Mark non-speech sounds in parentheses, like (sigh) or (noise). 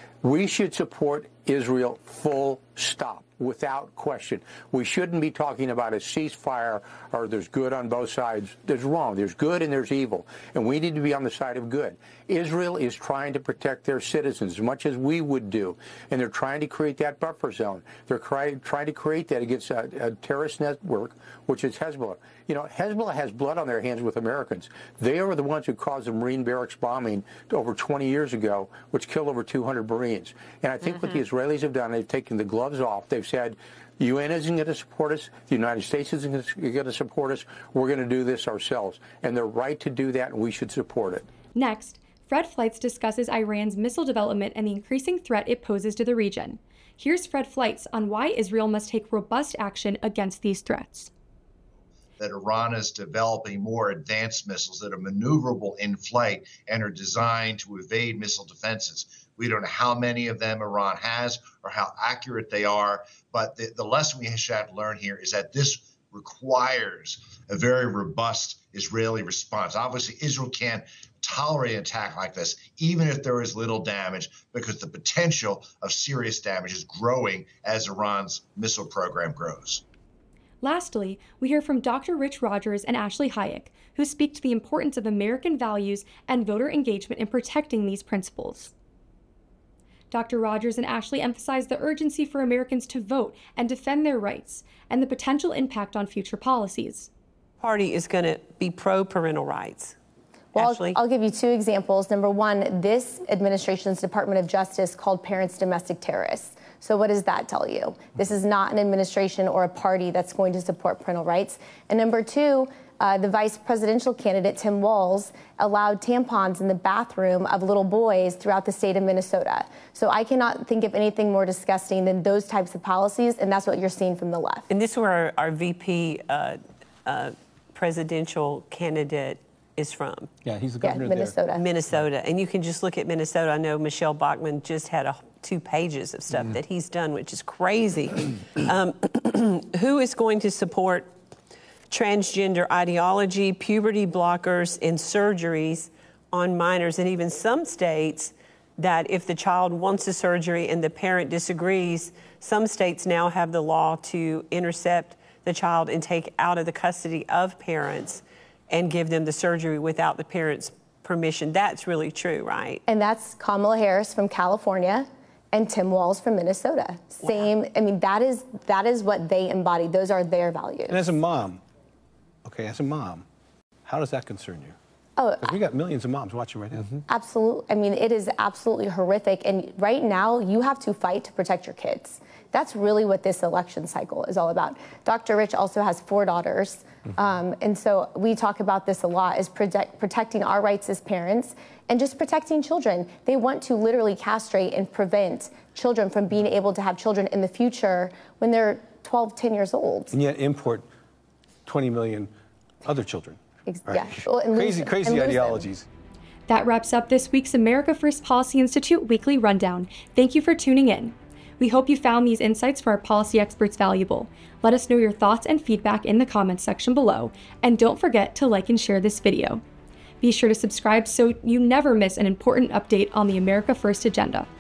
We should support Israel full stop without question. We shouldn't be talking about a ceasefire or there's good on both sides. There's wrong. There's good and there's evil. And we need to be on the side of good. Israel is trying to protect their citizens as much as we would do. And they're trying to create that buffer zone. They're trying to create that against a, a terrorist network, which is Hezbollah. You know, Hezbollah has blood on their hands with Americans. They are the ones who caused the Marine barracks bombing over 20 years ago, which killed over 200 Marines. And I think mm-hmm. what the. Israelis have done, they've taken the gloves off. They've said, the UN isn't going to support us. The United States isn't going to support us. We're going to do this ourselves. And they're right to do that, and we should support it. Next, Fred Fleitz discusses Iran's missile development and the increasing threat it poses to the region. Here's Fred Fleitz on why Israel must take robust action against these threats that Iran is developing more advanced missiles that are maneuverable in flight and are designed to evade missile defenses. We don't know how many of them Iran has or how accurate they are, but the, the lesson we should learn here is that this requires a very robust Israeli response. Obviously, Israel can't tolerate an attack like this, even if there is little damage, because the potential of serious damage is growing as Iran's missile program grows. Lastly, we hear from Dr. Rich Rogers and Ashley Hayek, who speak to the importance of American values and voter engagement in protecting these principles. Dr. Rogers and Ashley emphasized the urgency for Americans to vote and defend their rights and the potential impact on future policies. Party is going to be pro parental rights. Well, I'll, I'll, give you two examples. Number one, this administration's Department of Justice called parents domestic terrorists. So, what does that tell you? This is not an administration or a party that's going to support parental rights. And number two, uh, the vice presidential candidate, Tim Walz, allowed tampons in the bathroom of little boys throughout the state of Minnesota. So I cannot think of anything more disgusting than those types of policies, and that's what you're seeing from the left. And this is where our, our VP uh, uh, presidential candidate is from. Yeah, he's the governor yeah, Minnesota. There. Minnesota. And you can just look at Minnesota. I know Michelle Bachmann just had a, two pages of stuff mm. that he's done, which is crazy. (clears throat) um, (clears throat) who is going to support transgender ideology, puberty blockers, and surgeries on minors. And even some states that if the child wants a surgery and the parent disagrees, some states now have the law to intercept the child and take out of the custody of parents and give them the surgery without the parents' permission. That's really true, right? And that's Kamala Harris from California and Tim Walz from Minnesota. Same, wow. I mean, that is that is what they embody. Those are their values. And as a mom, Okay, as a mom, how does that concern you? Oh, we got millions of moms watching right now. Mm-hmm. Absolutely. I mean, it is absolutely horrific. And right now, you have to fight to protect your kids. That's really what this election cycle is all about. Dr. Rich also has four daughters. Mm-hmm. Um, and so we talk about this a lot is protect, protecting our rights as parents and just protecting children. They want to literally castrate and prevent children from being able to have children in the future when they're 12, 10 years old. And yet import 20 million other children. Right? Yeah. Well, crazy, crazy ideologies. That wraps up this week's America First Policy Institute weekly rundown. Thank you for tuning in. We hope you found these insights for our policy experts valuable. Let us know your thoughts and feedback in the comments section below, and don't forget to like and share this video. Be sure to subscribe so you never miss an important update on the America First agenda.